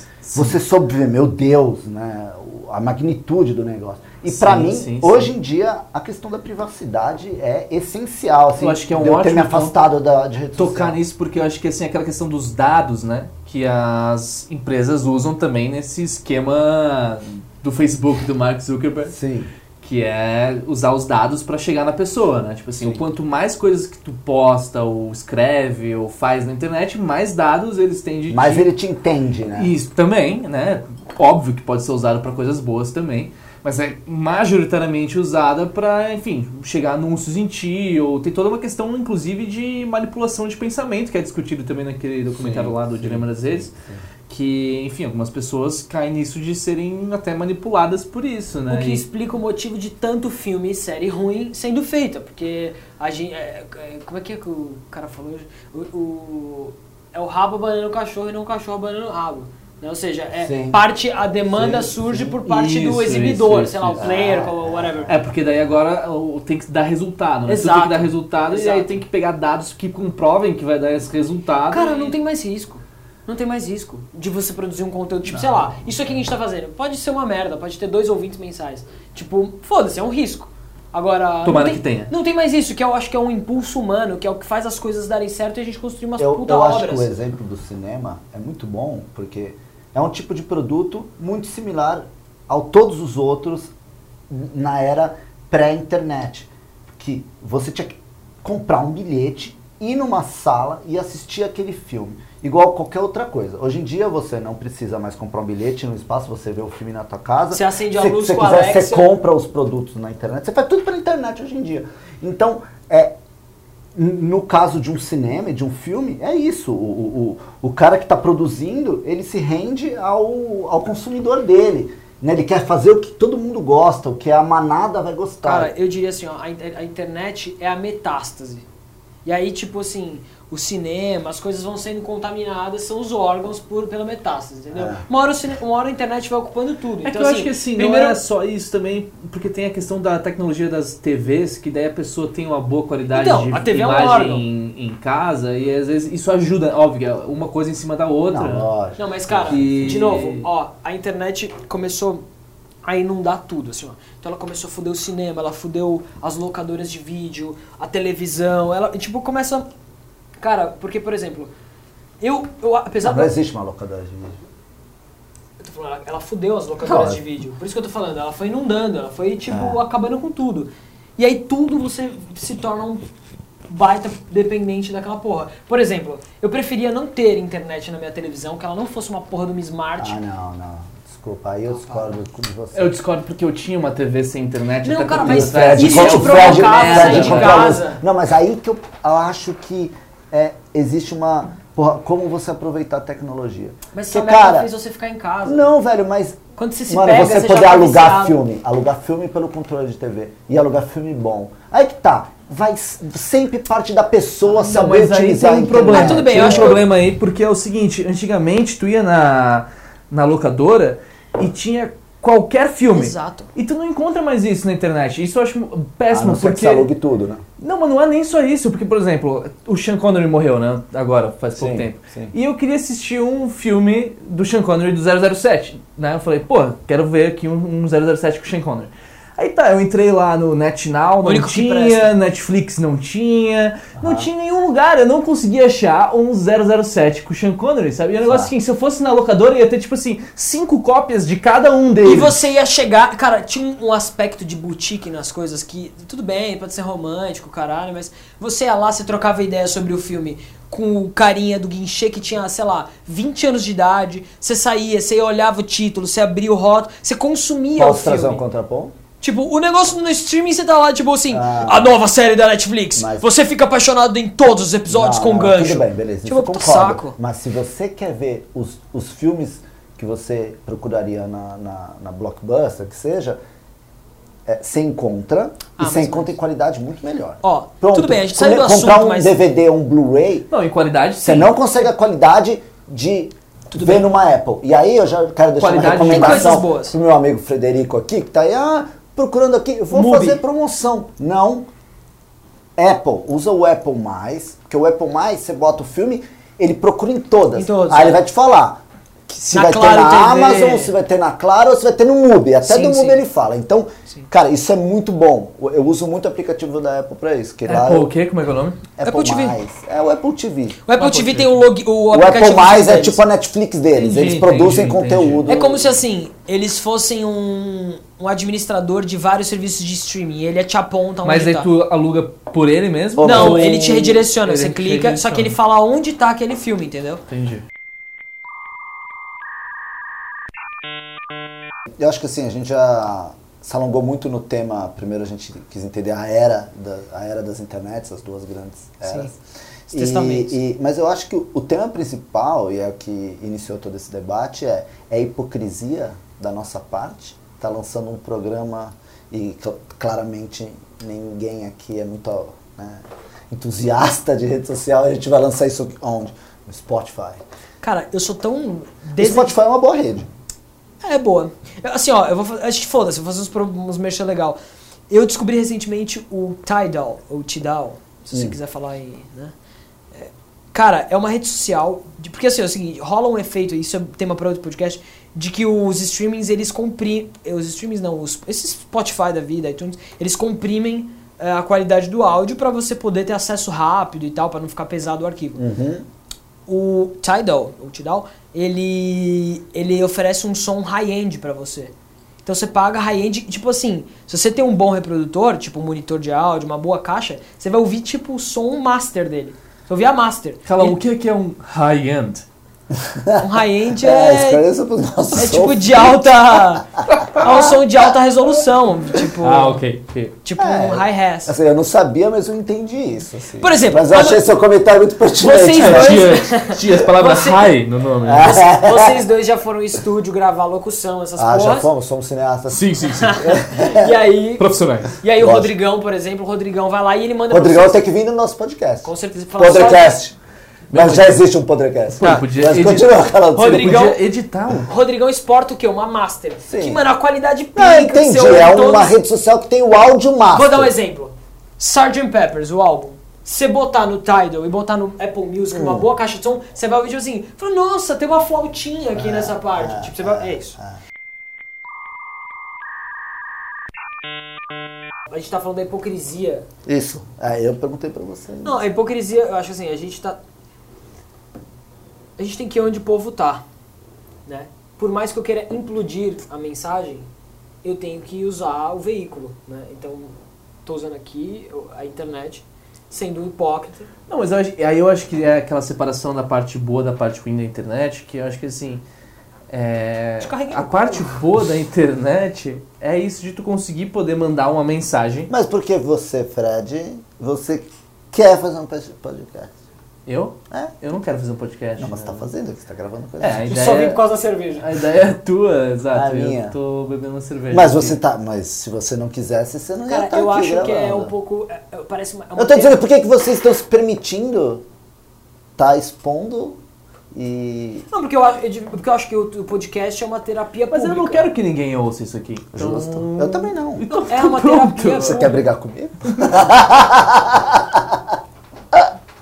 você soube ver, meu Deus, né? o- A magnitude do negócio. E pra Sim, mim, sim, sim. hoje em dia, a questão da privacidade é essencial. assim, Eu acho que é um de eu ter ótimo me ponto. afastado da, de rede social. tocar nisso porque eu acho que assim aquela questão dos dados, né, que as empresas usam também nesse esquema do Facebook do Mark Zuckerberg, Sim. que é usar os dados para chegar na pessoa, né? Tipo assim, o quanto mais coisas que tu posta ou escreve ou faz na internet, mais dados eles têm de Mas ti. ele te entende, né? Isso também, né? Óbvio que pode ser usado para coisas boas também, mas é majoritariamente usada para, enfim, chegar anúncios em ti, ou tem toda uma questão, inclusive, de manipulação de pensamento, que é discutido também naquele documentário lá do Dilema das Redes, que, enfim, algumas pessoas caem nisso de serem até manipuladas por isso, né? O que E- explica o motivo de tanto filme e série ruim sendo feita, porque a gente. é, é, como é que, é que o cara falou? O, o- é o rabo abanando o cachorro e não o cachorro abanando o rabo. né? Ou seja, é, Sim. parte, a demanda surge por parte Isso, do exibidor, isso, sei lá, isso. o player, ou whatever. É, porque daí agora o- tem que dar resultado, né? Exato. Tudo tem que dar resultado Exato. e aí tem que pegar dados que comprovem que vai dar esse resultado. Cara, e- não tem mais risco. Não tem mais risco de você produzir um conteúdo, tipo, sei lá, isso aqui que a gente tá fazendo. Pode ser uma merda, pode ter dois ouvintes mensais. Tipo, foda-se, é um risco. Agora. não Tomara tem, que tenha. Não tem mais isso, que eu acho que é um impulso humano, que é o que faz as coisas darem certo e a gente construir umas eu, puta eu acho que obras. o exemplo do cinema é muito bom porque é um tipo de produto muito similar a todos os outros na era pré-internet que você tinha que comprar um bilhete ir numa sala e assistir aquele filme igual qualquer outra coisa hoje em dia você não precisa mais comprar um bilhete no espaço você vê o filme na tua casa Você acende a Se- luz se com a quiser, Alexa. você compra os produtos na internet você faz tudo pela internet hoje em dia então é no caso de um cinema, e de um filme, é isso. O, o, o o cara que está produzindo, ele se rende ao, ao consumidor dele. Né? Ele quer fazer o que todo mundo gosta, o que a manada vai gostar. Cara, eu diria assim, ó, a, inter- a internet é a metástase. E aí, tipo assim, o cinema, as coisas vão sendo contaminadas, são os órgãos por, pela metástase, entendeu? É. Uma, hora o cine- uma hora a internet vai ocupando tudo. É então, que eu assim, acho que assim, primeiro, não é só isso também, porque tem a questão da tecnologia das TVs, que daí a pessoa tem uma boa qualidade Então, de a TV é um imagem órgão. em, em casa, e às vezes isso ajuda, óbvio, é uma coisa em cima da outra. Não, lógico. Não, mas cara, Que- de novo, ó, a internet começou a inundar tudo, assim, ó. Então ela começou a fuder o cinema, ela fudeu as locadoras de vídeo, a televisão, ela, e, tipo, começa... Cara, porque, por exemplo, eu, eu apesar Não, da... existe uma locadora de vídeo. Eu tô falando, ela- ela fudeu as locadoras Claro. de vídeo. Por isso que eu tô falando, ela foi inundando, ela foi, tipo, É. acabando com tudo. E aí tudo você se torna um baita dependente daquela porra. Por exemplo, eu preferia não ter internet na minha televisão, que ela não fosse uma porra de uma smart. Ah, não, não. Desculpa, aí eu discordo de você. Eu discordo porque eu tinha uma TV sem internet. Não, até cara, pouco mas tempo atrás, isso e te eu- o provocava Fred- a Fred né? sair de contra a luz. casa. um. Não, mas aí que eu eu acho que é, existe uma... Porra, como você aproveitar a tecnologia. Mas Porque, essa merda fez você ficar em casa. Não, velho, mas. Quando você se Mano, pega, você você poder já tá alugar viciado. filme. Alugar filme pelo controle de TV. E alugar filme bom. Aí que tá. Vai s- sempre parte da pessoa Não, saber mas aí utilizar tem um a problema. internet. Ah, tudo bem, tem eu um acho que eu- problema aí, porque é o seguinte, antigamente tu ia na, na locadora e tinha qualquer filme. Exato. E tu não encontra mais isso na internet. Isso eu acho A Ah, péssimo, não ser que porque... você alugue tudo, né? Não, mas não é nem só isso, porque, por exemplo, o Sean Connery morreu, né? Agora, faz pouco Sim, tempo. sim. E eu queria assistir um filme do Sean Connery do 007, né? Eu falei, pô, quero ver aqui um, um 007 com o Sean Connery. Aí tá, eu entrei lá no NetNow, não Único que tinha, presta. Netflix não tinha, não tinha nenhum lugar, eu não conseguia achar um 007 com o Sean Connery, sabe? E é um negócio Tá. assim, se eu fosse na locadora ia ter, tipo assim, cinco cópias de cada um deles. E você ia chegar. Cara, tinha um- um aspecto de boutique nas coisas que. Tudo bem, pode ser romântico, caralho, mas você ia lá, você trocava ideia sobre o filme com o carinha do guinchê que tinha, sei lá, 20 anos de idade. Você saía, você olhava o título, você abria o rótulo, você consumia Posso o trazer um filme. contraponto? Tipo, o negócio no streaming você tá lá, tipo assim, Ah. a nova série da Netflix. Mas- Você fica apaixonado em todos os episódios Não, com não, gancho. Tudo bem, beleza. Tipo, Tipo, puta concordo. saco. Mas se você quer ver os, os filmes que você procuraria na, na, na Blockbuster, que seja, é, você encontra. Ah, e você mas- encontra em qualidade muito melhor. Ó, tudo bem, a gente Come- saiu do comprar assunto, um mas- DVD, um Blu-ray, Não, em qualidade Você sim. não consegue a qualidade de ver numa Apple. E aí eu já quero deixar Qualidade de uma coisas recomendação boas. pro meu amigo Frederico aqui, que tá aí ah, procurando aqui, eu vou Mubi. fazer promoção. Não. Apple, usa o Apple+, porque o Apple+, você bota o filme, ele procura em todas. Em todas, aí ele né? vai te falar se Na vai Claro ter na TV. Amazon, se vai ter na Claro ou se vai ter no Mubi. Até Sim, do Mubi sim. ele fala. Então, cara, isso é muito bom. Eu- Eu uso muito o aplicativo da Apple pra isso. Que lá Apple, o eu- quê? Como é que é o nome? Apple, Apple TV. É o Apple TV. O Apple TV tem o, log, o O aplicativo. Apple Mais é deles. tipo a Netflix deles. Entendi, Eles produzem entendi, conteúdo. É como se assim, eles fossem um, um administrador de vários serviços de streaming. Ele é te aponta onde Mas é aí tá. tu aluga por ele mesmo? Não, Ou- ele te redireciona, Ele você te clica, só que ele redireciona. fala onde tá aquele filme, entendeu? Entendi. Eu acho que assim, a gente já se alongou muito no tema. Primeiro a gente quis entender a era, da, a era das internets, as duas grandes eras. Os testamentos. E- e- mas eu acho que o o tema principal, e é o que iniciou todo esse debate, é, é a hipocrisia da nossa parte. Está lançando um programa e cl- claramente ninguém aqui é muito né, entusiasta de rede social. A gente vai lançar isso onde? No Spotify. Cara, eu sou tão. O desen- Spotify é uma boa rede. É boa. Eu- assim, ó, eu vou fazer. Acho que foda-se, eu vou fazer uns, pro- uns merchan legal. Eu descobri recentemente o Tidal, ou Tidal, se você quiser falar aí, né? É, Cara, é uma rede social. de- porque assim, é o seguinte, rola um efeito, isso é tema para outro podcast, de que os streamings eles comprimem. Os streamings não, os, esses Spotify da vida, iTunes, eles comprimem é, a qualidade do áudio para você poder ter acesso rápido e tal, para não ficar pesado o arquivo o Tidal, o Tidal, ele ele oferece um som high-end pra você. Então você paga high-end, tipo assim, se você tem um bom reprodutor, tipo um monitor de áudio, uma boa caixa, você vai ouvir tipo o som master dele. Você ouvir a master. Fala, Ele- o que é, que é um high-end? um high-end É, um é, experiência para os nossos é tipo ouvintes. de alta é um som de alta resolução, tipo Ah, ok. ok. tipo É. um high-res. Assim, eu não sabia, mas eu entendi isso. assim. Por exemplo, mas eu quando- achei seu comentário muito pertinente. Vocês né? dois- Tinha, tinha as palavras high no nome. né? Vocês dois já foram em estúdio gravar locução, essas Ah, já porras. fomos, somos cineastas. Sim, sim, sim. E aí, Profissionais. e aí o Lógico. Rodrigão, por exemplo, o Rodrigão vai lá e ele manda pra Rodrigão vocês- tem que vir no nosso podcast. Com certeza falar só- Podcast. Mas já existe um podcast. Pô, podia Mas editar. continua falando. Rodrigo- Rodrigão- Podia editar um. Rodrigão exporta o quê? Uma master. Sim. Que, mano, a qualidade pica. Não, que entendi. você ouve É uma todos- rede social que tem o áudio master. Vou dar um exemplo. Sgt. Peppers, o álbum. Você botar no Tidal e botar no Apple Music, uma Hum. boa caixa de som, você vai ouvir tipo assim, fala, nossa, tem uma flautinha Ah, aqui nessa parte. tipo, você vai... É isso. A gente tá falando da hipocrisia. Isso. Aí eu perguntei pra você. Não, a hipocrisia, eu acho assim, a gente tá... A gente tem que ir onde o povo tá, né? Por mais que eu queira implodir a mensagem, eu tenho que usar o veículo, né? Então, tô usando aqui eu- a internet, sendo um hipócrita. Não, mas eu acho- aí eu acho que é aquela separação da parte boa da parte ruim da internet, que eu acho que assim. é, Descarreguei. a parte boa da internet é isso de tu conseguir poder mandar uma mensagem. Mas por que você, Fred, você quer fazer um pe- podcast? Eu? É? Eu não quero fazer um podcast. Não, mas né? tá fazendo, você tá gravando coisa. É, a Eu só vim ideia, por causa da cerveja. a ideia é tua, exato. A eu minha. tô bebendo uma cerveja. Mas aqui. você tá. Mas se você não quisesse, você não ia Cara, estar eu aqui acho que é gravando. um pouco... é- é- parece uma, é uma Eu tô dizendo, por que, que vocês estão se permitindo tá expondo e. Não, porque eu, acho- eu digo- porque eu acho que o o podcast é uma terapia Mas eu pública. não quero que ninguém ouça isso aqui. Então, Justo. Eu também não. então É uma pronto. terapia Você quer brigar comigo? Não,